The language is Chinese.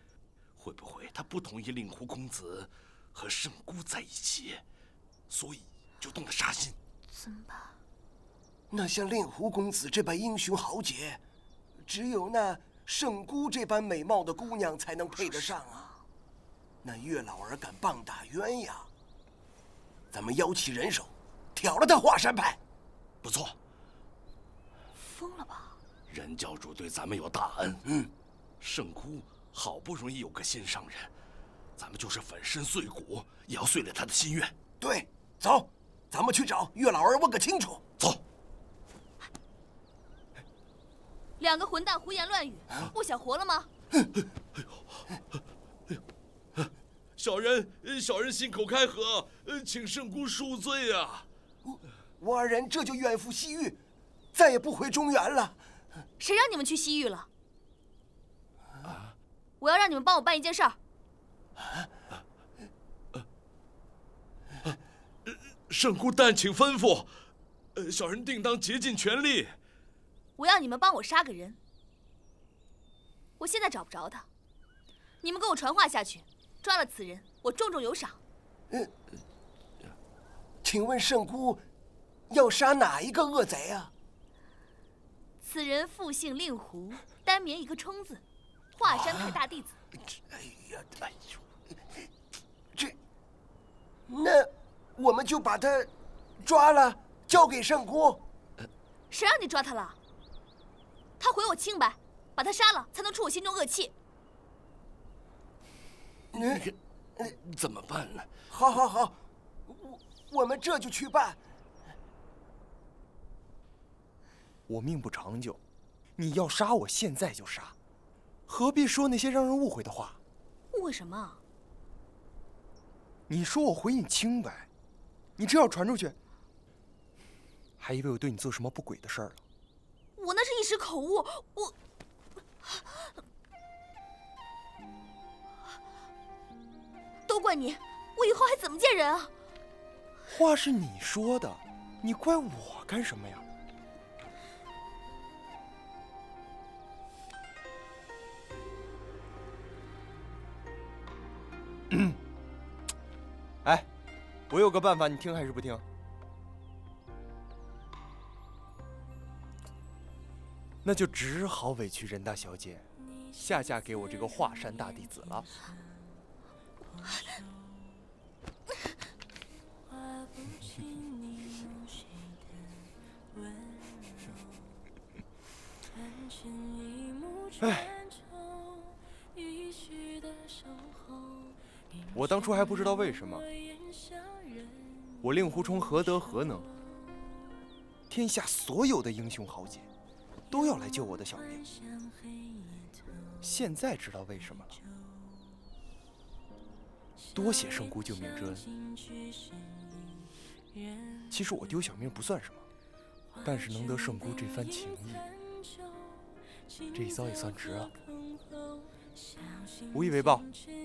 会不会他不同意令狐公子和圣姑在一起，所以就动了杀心？怎么办？那像令狐公子这般英雄豪杰，只有那圣姑这般美貌的姑娘才能配得上啊！那岳老儿敢棒打鸳鸯，咱们邀起人手，挑了他华山派。不错，疯了吧？任教主对咱们有大恩，嗯，圣姑好不容易有个心上人，咱们就是粉身碎骨也要碎了他的心愿。对，走，咱们去找岳老儿问个清楚。走。两个混蛋胡言乱语，不想活了吗？小人，小人信口开河，请圣姑恕罪啊！我二人这就远赴西域，再也不回中原了。谁让你们去西域了？我要让你们帮我办一件事儿。圣姑但请吩咐，呃，小人定当竭尽全力。我要你们帮我杀个人，我现在找不着他，你们给我传话下去，抓了此人，我重重有赏。嗯，请问圣姑，要杀哪一个恶贼啊？此人复姓令狐，单名一个冲字，华山派大弟子。哎呀，哎呦，这，那我们就把他抓了，交给圣姑。谁让你抓他了？他毁我清白，把他杀了才能出我心中恶气。那怎么办呢？好，好，好，我我们这就去办。我命不长久，你要杀我现在就杀，何必说那些让人误会的话？误会什么？你说我毁你清白，你这要传出去，还以为我对你做什么不轨的事儿了。是口误，我都怪你，我以后还怎么见人啊？话是你说的，你怪我干什么呀？哎，我有个办法，你听还是不听？那就只好委屈任大小姐，下嫁给我这个华山大弟子了。哎，我当初还不知道为什么，我令狐冲何德何能，天下所有的英雄豪杰都要来救我的小命。现在知道为什么了。多谢圣姑救命之恩。其实我丢小命不算什么，但是能得圣姑这番情谊，这一遭也算值啊。无以为报，